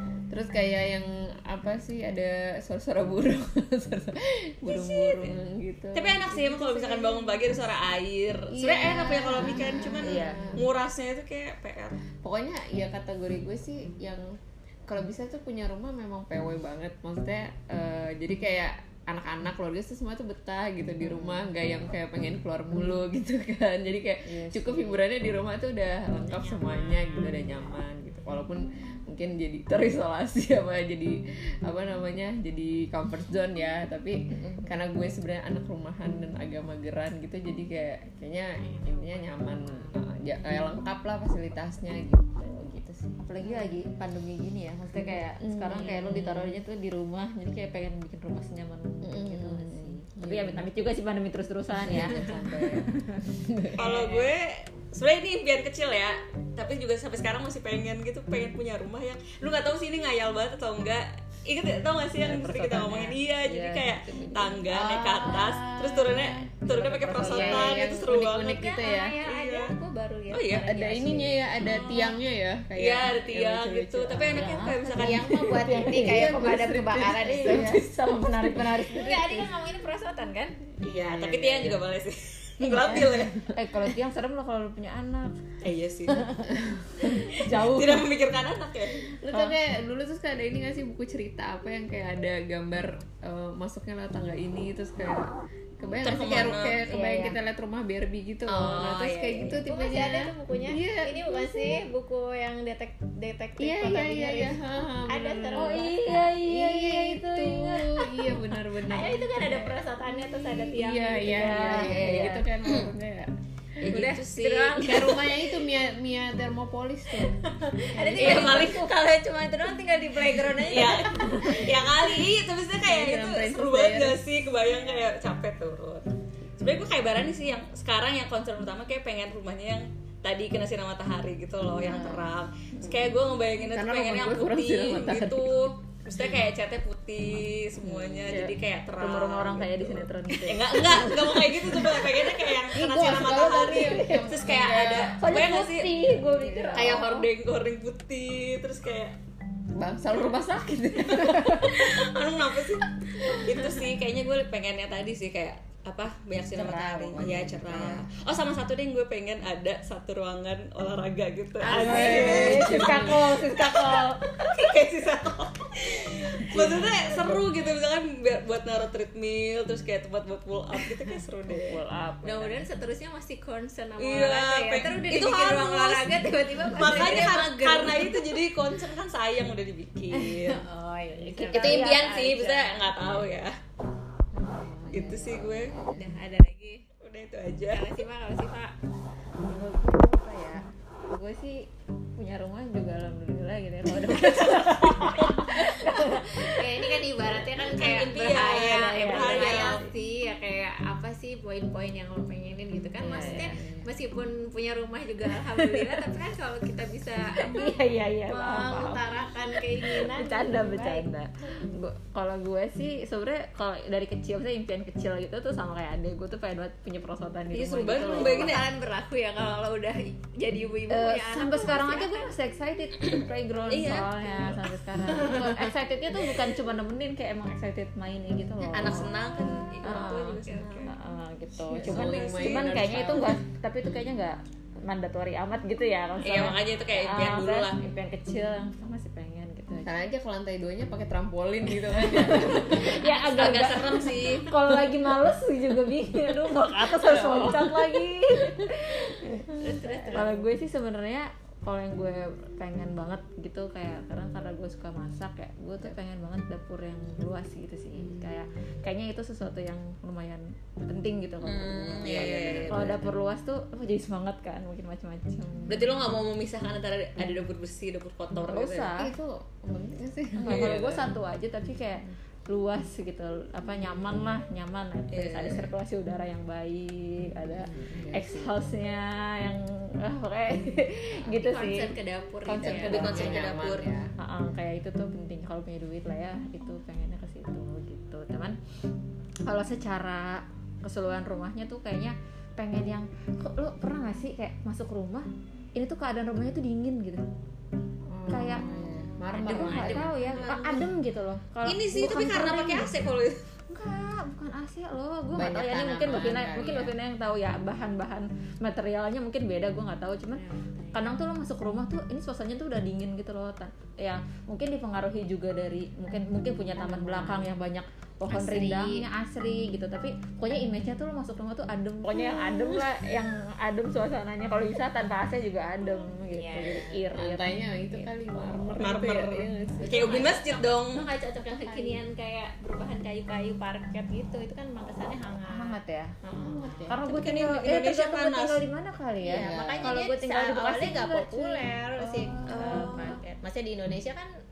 Terus kayak yang apa sih ada suara-suara burung, burung-burung gitu. tapi enak sih emang kalau misalkan bangun pagi ada suara air. Sebenarnya enak punya kolam ikan cuman Iya. ngurasnya itu kayak PR Pokoknya ya kategori gue sih yang kalau bisa tuh punya rumah memang PW banget. Maksudnya eh, jadi kayak anak-anak keluarga tuh semua tuh betah gitu di rumah. Nggak yang kayak pengen keluar mulu gitu kan. Jadi kayak cukup hiburannya di rumah tuh udah lengkap semuanya gitu udah nyaman gitu. Walaupun mungkin jadi terisolasi apa jadi apa namanya jadi comfort zone ya. Tapi karena gue sebenarnya anak rumahan dan agak mageran gitu jadi kayak kayaknya intinya nyaman uh, ya, kayak lengkap lah fasilitasnya gitu gitu sih. Apalagi lagi pandemi gini ya maksudnya kayak sekarang kayak lo ditaruhnya tuh di rumah jadi kayak pengen bikin rumah senyaman mungkin gitu nggak sih tapi ya amit juga sih pandemi terus terusan ya kalau gue sebenarnya ini impian kecil ya. Tapi juga sampai sekarang masih pengen gitu pengen punya rumah yang lu nggak tahu sih ini ngayal banget atau enggak. Ingat ya, tau gak sih yang sering kita ngomongin? iya, jadi Iya, kayak tangga naik ke atas, terus turunnya turunnya pakai perosotan Iya, itu seru banget. unik-unik gitu ya. ya gue baru lihat Oh iya, ada ininya ya ada tiangnya ya kayak Iya ada tiang lucu-lucu. gitu, tapi enaknya kayak misalkan yang mah buat ini kayak pemadam kebakaran itu ya sama penarik penarik enggak ada kan ngomongin perosotan kan? Iya, tapi tiang juga boleh sih. Labil ya. eh kalau tiang serem lo kalau lo punya anak. Eh iya sih. jauh. Tidak memikirkan anak ya. lu tuh kayak dulu tuh kayak ada ini gak sih buku cerita apa yang kayak ada gambar eh, masuknya lewat tangga ini terus kayak kebayang sih kayak, kayak kebayang Iya, iya. kita lihat rumah Barbie gitu loh. Oh, nah terus iya, kayak iya. gitu Gue tipenya masih ada tuh bukunya iya ini bukan sih buku yang detek detektif iya kota iya iya iya Ha, ha, Ada sekarang. bener. Oh, iya iya iya itu iya benar benar Ada itu kan ada perosotannya terus ada tiang iya gitu iya kan. iya iya, iya iya. gitu kan maksudnya ya Ya Udah, gitu sih. gitu kayak rumahnya itu Mia Mia Thermopolis tuh. Ada tinggal kali. kalau cuma itu doang tinggal di playground aja. Ya ya kali. Itu maksudnya kayak itu seru banget gak sih? Kebayang kayak capek turun. Sebenarnya gue kayak barani sih yang sekarang yang concern utama kayak pengen rumahnya yang tadi kena sinar matahari gitu loh yang terang. Terus kayak gue ngebayangin itu Karena pengen yang putih gitu maksudnya kayak catnya putih semuanya jadi kayak terang rumah-rumah orang gitu. kayak di sinetron gitu. Ya, ya enggak, enggak, enggak mau kayak gitu sebenarnya. Pengennya kayak yang kena sinar matahari. terus kayak yang ada gue nggak sih? gue mikir kayak hordeng hordeng putih terus kayak bang selalu rumah sakit. Anu kenapa sih? Itu sih kayaknya gue pengennya tadi sih kayak apa? Banyak sinar matahari ya cerah. Oh sama satu deh gue pengen ada satu ruangan olahraga gitu. Asik. Siska kol siska kol kayak sisa maksudnya seru gitu misalkan buat naruh treadmill terus kayak tempat buat pull up gitu kayak seru deh. Pull up mudah-mudahan seterusnya masih concern sama Iya, olahraga ya. udah itu dibikin ruang harus. olahraga tiba-tiba makanya karena, mager. karena itu jadi concern kan sayang udah dibikin. Oh iya iya. itu impian sih bisa nggak tahu ya itu sih gue. Udah ada lagi. Udah itu aja. Kalau sih pak. Kalau sih pak. Apa ya gue sih punya rumah juga alhamdulillah gitu ya. Kalau ada ya ini kan ibaratnya poin-poin yang lo pengenin gitu kan. Iya, maksudnya iya. meskipun punya rumah juga alhamdulillah tapi kan kalau kita bisa iya iya iya paham, paham. mengutarakan keinginan bercanda bercanda. Gua- kalau gue sih sebenarnya kalau dari kecil saya impian kecil gitu tuh sama kayak adek gue tuh pengen banget punya perosotan di rumah seru banget gitu bayangin bakalan berlaku ya kalau udah jadi ibu-ibu punya anak sampai sekarang aja gue masih excited playground Iya. soalnya sampai sekarang. Excitednya tuh bukan cuma nemenin kayak emang excited main gitu loh. anak senang kan orang tua Ah, juga senang Gitu. Iya, cuman cuman kayaknya itu enggak tapi itu kayaknya enggak mandatory amat gitu ya kalau Iya, makanya itu kayak impian ah, dulu kan, lah. impian kecil yang masih pengen gitu aja. Karena aja ke lantai duanya pakai trampolin gitu. Kan. ya agak agak serem sih. Kalau lagi males juga bingung aduh mau ke atas harus loncat lagi. Kalau gue sih sebenarnya kalau yang gue pengen banget gitu kayak karena karena gue suka masak ya gue tuh pengen banget dapur yang luas gitu sih. Kayak kayaknya itu sesuatu yang lumayan penting gitu kalau Hmm, iya, iya, iya, kalau dapur luas tuh lo jadi semangat kan mungkin macam-macam. Berarti lo nggak mau memisahkan antara ada dapur bersih dapur kotor Nggak gitu ya? usah. Itu penting sih. Nggak, kalau gue satu aja tapi kayak luas gitu apa nyaman lah nyaman terus Iya. ada sirkulasi udara yang baik ada Iya. exhaustnya yang pokoknya gitu sih. konsen ke dapur Konsen gitu ke ya. lebih konsen ke Nyaman dapur. ya. Kayak itu tuh penting. Kalau punya duit lah ya itu pengennya ke situ gitu. Teman kalau secara keseluruhan rumahnya tuh kayaknya pengen yang kok lo pernah gak sih kayak masuk rumah ini tuh keadaan rumahnya tuh dingin gitu. Kayak marmer gue nggak adem. tahu ya adem gitu loh. Kalau ini sih tapi karena pakai gitu. AC kalau itu. Enggak, AC loh. Gue nggak tahu ya ini mungkin kali mungkin ya. Bavina yang tahu ya bahan-bahan materialnya mungkin beda. Gue nggak tahu. Cuman kadang tuh lo masuk rumah tuh ini suasananya tuh udah dingin gitu loh. Ya mungkin dipengaruhi juga dari mungkin mungkin punya taman belakang yang banyak pohon Asri. rindangnya asri gitu. Tapi pokoknya image-nya tuh lo masuk rumah tuh adem. Pokoknya yang adem lah, yang adem suasananya. Kalau bisa tanpa AC juga adem gitu. Iya. Jadi irit. Lantainya itu kali marmer. marmer gitu ya, iya kayak ubin masjid dong kayak cocok yang kekinian kayak berbahan kayu-kayu parket gitu itu kan emang kesannya hangat hangat ya. Heeh. Karena gue kan tinggal, di eh Indonesia gue panas. tinggal di mana kali ya. Iya, makanya kalau gue tinggal di Bekasi awalnya nggak populer sih Oh. uh, paket. Maksudnya di Indonesia kan